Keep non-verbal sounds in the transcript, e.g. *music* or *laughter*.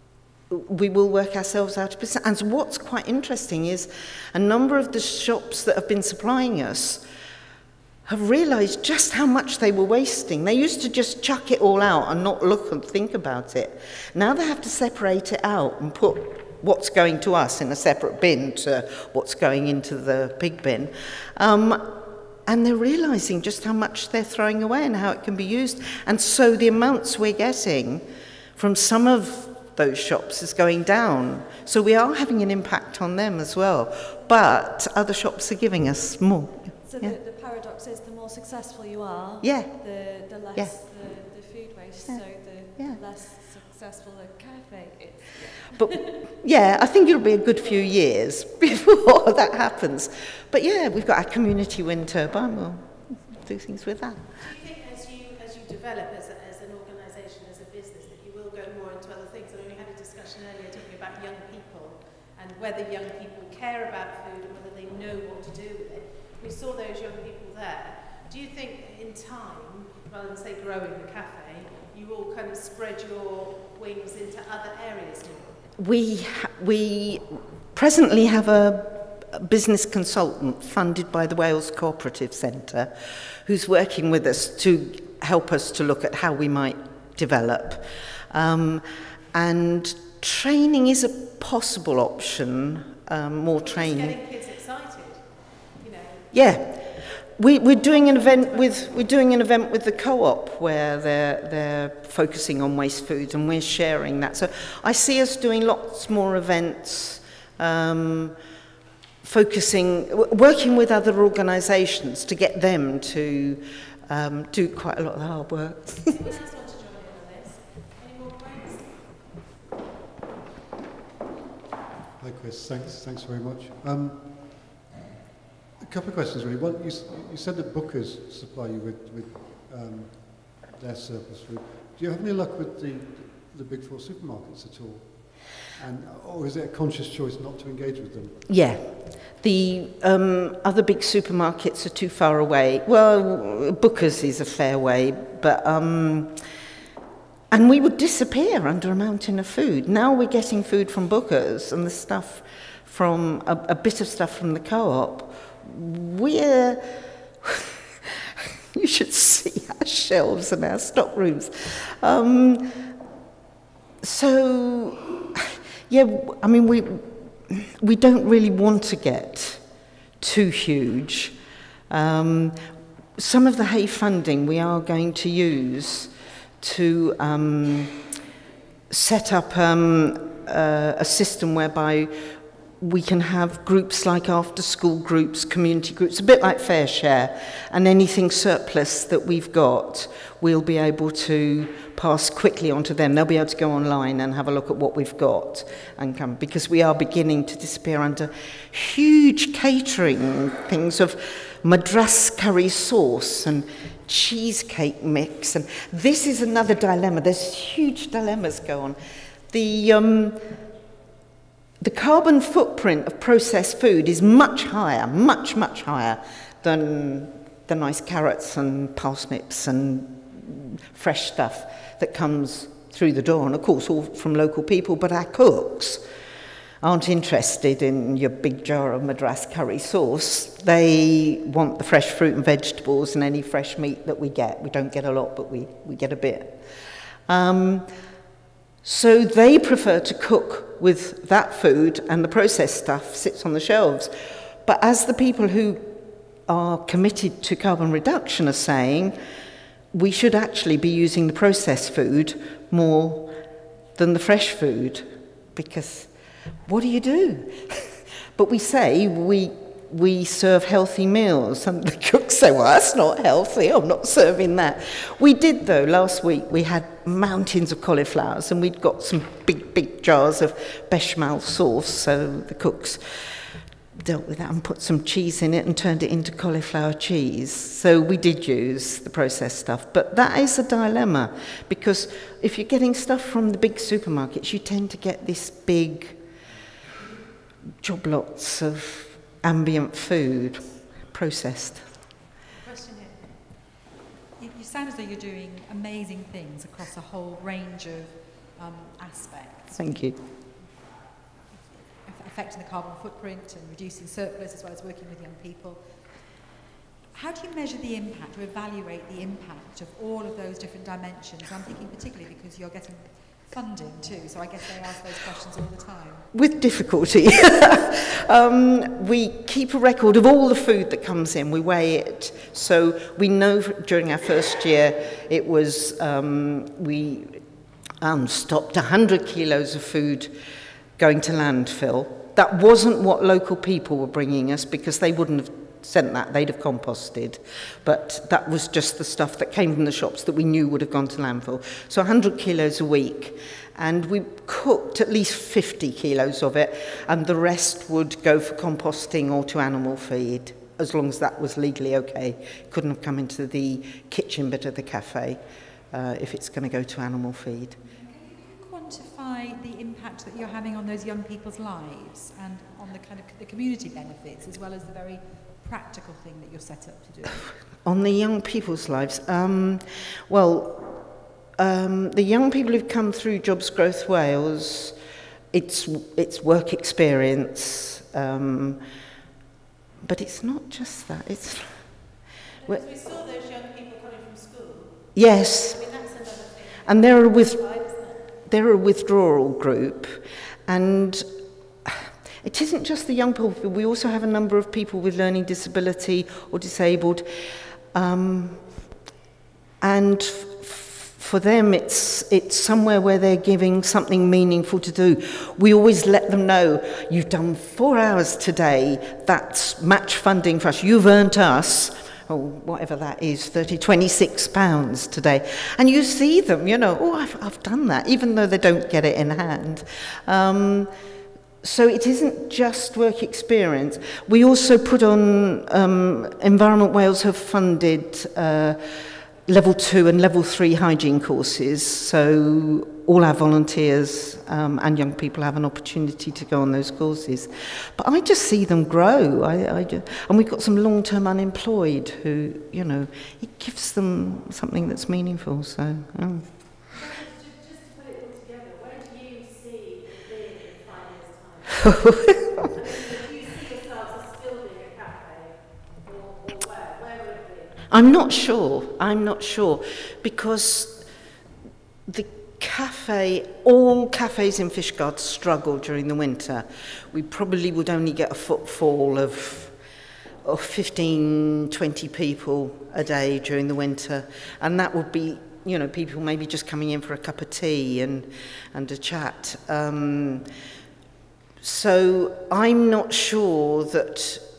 we will work ourselves out of business. And what's quite interesting is a number of the shops that have been supplying us have realized just how much they were wasting. They used to just chuck it all out and not look and think about it. Now they have to separate it out and put what's going to us in a separate bin to what's going into the pig bin. Um, and they're realizing just how much they're throwing away and how it can be used. And so the amounts we're getting from some of those shops is going down. So we are having an impact on them as well. But other shops are giving us more. So yeah. the, the paradox is the more successful you are, yeah. the, the less yeah. the, the food waste, so the less successful the cafe is. But yeah, I think it'll be a good few years *laughs* before *laughs* that happens. But yeah, we've got our community wind turbine. We'll do things with that. Do you think as you, as you develop as, a, as an organisation, as a business, that you will go more into other things? I mean, we had a discussion earlier talking about young people and whether young people care about food and whether they know what to do with it we saw those young people there. Do you think in time, rather than say growing the cafe, you will kind of spread your wings into other areas more? We, we presently have a business consultant funded by the Wales Cooperative Centre who's working with us to help us to look at how we might develop. Um, and training is a possible option, um, more training. Getting kids excited, you know. Yeah. We, we're doing an event with we're doing an event with the co-op where they're they're focusing on waste food and we're sharing that. So I see us doing lots more events, um, focusing, working with other organisations to get them to um, do quite a lot of the hard work. *laughs* Hi Chris, thanks thanks very much. Um, couple of questions really. One, you, you said that Booker's supply you with, with um, their surplus food. Do you have any luck with the, the big four supermarkets at all? And, or is it a conscious choice not to engage with them? Yeah. The um, other big supermarkets are too far away. Well, Booker's is a fair way, but. Um, and we would disappear under a mountain of food. Now we're getting food from Booker's and the stuff from a, a bit of stuff from the co op. We're. *laughs* you should see our shelves and our stock rooms. Um, so, yeah, I mean, we, we don't really want to get too huge. Um, some of the hay funding we are going to use to um, set up um, uh, a system whereby we can have groups like after school groups, community groups, a bit like FareShare, and anything surplus that we've got, we'll be able to pass quickly on to them. They'll be able to go online and have a look at what we've got and come, because we are beginning to disappear under huge catering things of madras curry sauce and cheesecake mix. And this is another dilemma. There's huge dilemmas go on. The, um, the carbon footprint of processed food is much higher, much, much higher than the nice carrots and parsnips and fresh stuff that comes through the door. And of course, all from local people, but our cooks aren't interested in your big jar of madras curry sauce. They want the fresh fruit and vegetables and any fresh meat that we get. We don't get a lot, but we, we get a bit. Um, so they prefer to cook with that food and the processed stuff sits on the shelves. But as the people who are committed to carbon reduction are saying, we should actually be using the processed food more than the fresh food because what do you do? *laughs* but we say we, we serve healthy meals, and the cooks say, Well, that's not healthy, I'm not serving that. We did, though, last week we had mountains of cauliflowers, and we'd got some big, big jars of bechamel sauce, so the cooks dealt with that and put some cheese in it and turned it into cauliflower cheese. So we did use the processed stuff. But that is a dilemma because if you're getting stuff from the big supermarkets, you tend to get this big job lots of ambient food processed. Question here. You, you sound as though you're doing amazing things across a whole range of um, aspects. Thank you. Affecting the carbon footprint and reducing surplus as well as working with young people. How do you measure the impact or evaluate the impact of all of those different dimensions? I'm thinking particularly because you're getting funding too, so I guess they ask those questions all the time. With difficulty. *laughs* um, we keep a record of all the food that comes in, we weigh it. So we know during our first year it was, um, we um, stopped 100 kilos of food going to landfill. That wasn't what local people were bringing us because they wouldn't have sent that, they'd have composted. But that was just the stuff that came from the shops that we knew would have gone to landfill. So 100 kilos a week. And we cooked at least 50 kilos of it, and the rest would go for composting or to animal feed, as long as that was legally okay. Couldn't have come into the kitchen bit of the cafe uh, if it's going to go to animal feed. Quantify the impact that you're having on those young people's lives and on the kind of the community benefits as well as the very practical thing that you're set up to do? *laughs* On the young people's lives, um, well, um, the young people who've come through Jobs Growth Wales, it's, it's work experience, um, but it's not just that. It's *laughs* we saw those young people coming from school. Yes. I mean, that's another thing. And they're a, with, Right, isn't it? they're a withdrawal group, and it isn't just the young people, we also have a number of people with learning disability or disabled. Um, and for them, it's, it's somewhere where they're giving something meaningful to do. We always let them know, you've done four hours today, that's match funding for us, you've earned us, or whatever that is, 30, 26 pounds today. And you see them, you know, oh, I've, I've done that, even though they don't get it in hand. Um, so it isn't just work experience. We also put on, um, Environment Wales have funded uh, level two and level three hygiene courses. So all our volunteers um, and young people have an opportunity to go on those courses. But I just see them grow. I, I just, and we've got some long-term unemployed who, you know, it gives them something that's meaningful. So. Um. I'm not sure. I'm not sure. Because the cafe, all cafes in Fishguard struggle during the winter. We probably would only get a footfall of, of 15, 20 people a day during the winter. And that would be, you know, people maybe just coming in for a cup of tea and, and a chat. Um, So I'm not sure that